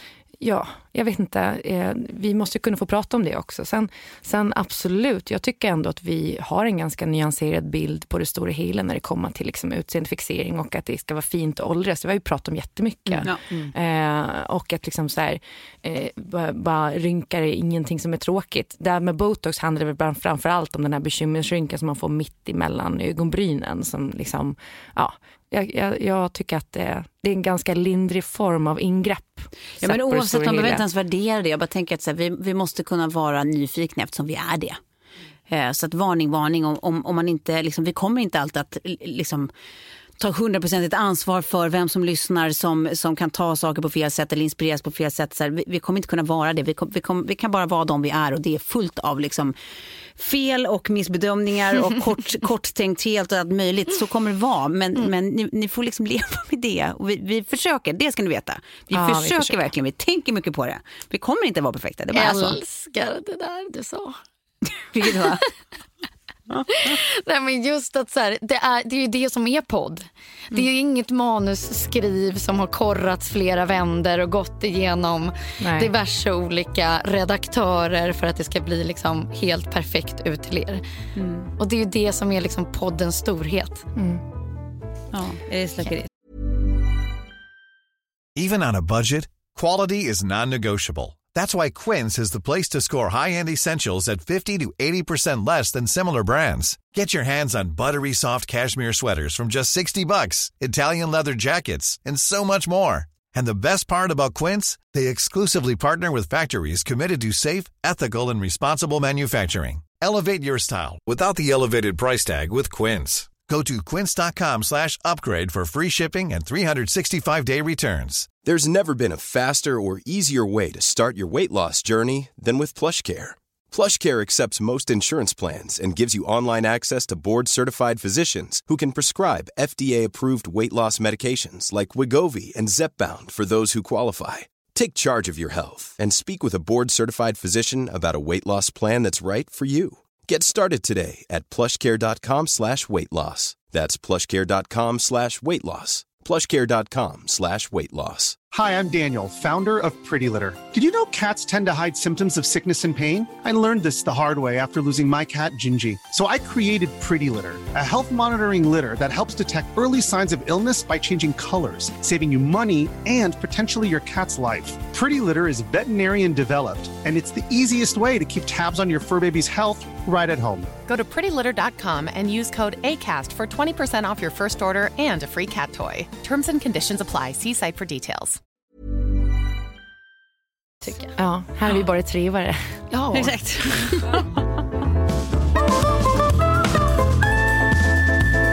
ja, jag vet inte, eh, vi måste ju kunna få prata om det också. Sen, sen absolut, jag tycker ändå att vi har en ganska nyanserad bild på det stora hela när det kommer till liksom, utseendefixering och att det ska vara fint att åldras. Det har vi pratat om jättemycket. Ja. Eh, och att liksom så här, eh, bara, bara rynkar är ingenting som är tråkigt. Där med botox handlar det väl bara framför allt om den här bekymmersrynkan som man får mitt emellan ögonbrynen. Som liksom, ja, jag, jag, jag tycker att det, det är en ganska lindrig form av ingrepp. Ja, men oavsett, man behöver inte ens värdera det. Jag bara tänker att så här, vi, vi måste kunna vara nyfikna eftersom vi är det. Eh, så att varning, varning. Om, om, om man inte, liksom, vi kommer inte alltid att liksom, ta hundraprocentigt ansvar för vem som lyssnar som, som kan ta saker på fel sätt eller inspireras på fel sätt. Så här, vi, vi kommer inte kunna vara det. Vi, kom, vi, kom, vi kan bara vara de vi är och det är fullt av liksom, fel och missbedömningar och kort, korttänkthet och allt möjligt. Så kommer det vara. Men, men ni, ni får liksom leva med det. Och vi, vi försöker, det ska ni veta. Vi Ja, försöker försöker. verkligen, vi tänker mycket på det. Vi kommer inte vara perfekta, det bara så. Älskar det där du sa. Vilket var? Nej, men just att så här, det, är, det är ju det som är podd. Det är ju inget manusskriv som har korrats flera vänder och gått igenom Nej. diverse olika redaktörer för att det ska bli liksom helt perfekt ut till er. Och det är ju det som är liksom poddens storhet. Ja, it is like it is. Even on a budget, quality is non-negotiable. That's why Quince is the place to score high-end essentials at 50 to 80% less than similar brands. Get your hands on buttery soft cashmere sweaters from just 60 bucks, Italian leather jackets, and so much more. And the best part about Quince, they exclusively partner with factories committed to safe, ethical, and responsible manufacturing. Elevate your style without the elevated price tag with Quince. Go to quince.com slash upgrade for free shipping and 365-day returns. There's never been a faster or easier way to start your weight loss journey than with PlushCare. PlushCare accepts most insurance plans and gives you online access to board-certified physicians who can prescribe FDA-approved weight loss medications like Wigovi and Zepbound for those who qualify. Take charge of your health and speak with a board-certified physician about a weight loss plan that's right for you. Get started today at plushcare.com slash weight loss. That's plushcare.com slash weight loss. plushcare.com slash weight loss. Hi, I'm Daniel, founder of Pretty Litter. Did you know cats tend to hide symptoms of sickness and pain? I learned this the hard way after losing my cat, Gingy. So I created Pretty Litter, a health monitoring litter that helps detect early signs of illness by changing colors, saving you money and potentially your cat's life. Pretty Litter is veterinarian developed, and it's the easiest way to keep tabs on your fur baby's health right at home. Go to prettylitter.com and use code ACAST for 20% off your first order and a free cat toy. Terms and conditions apply. See site for details. Tycker jag. Ja, här är vi bara trevare. Ja. Exakt.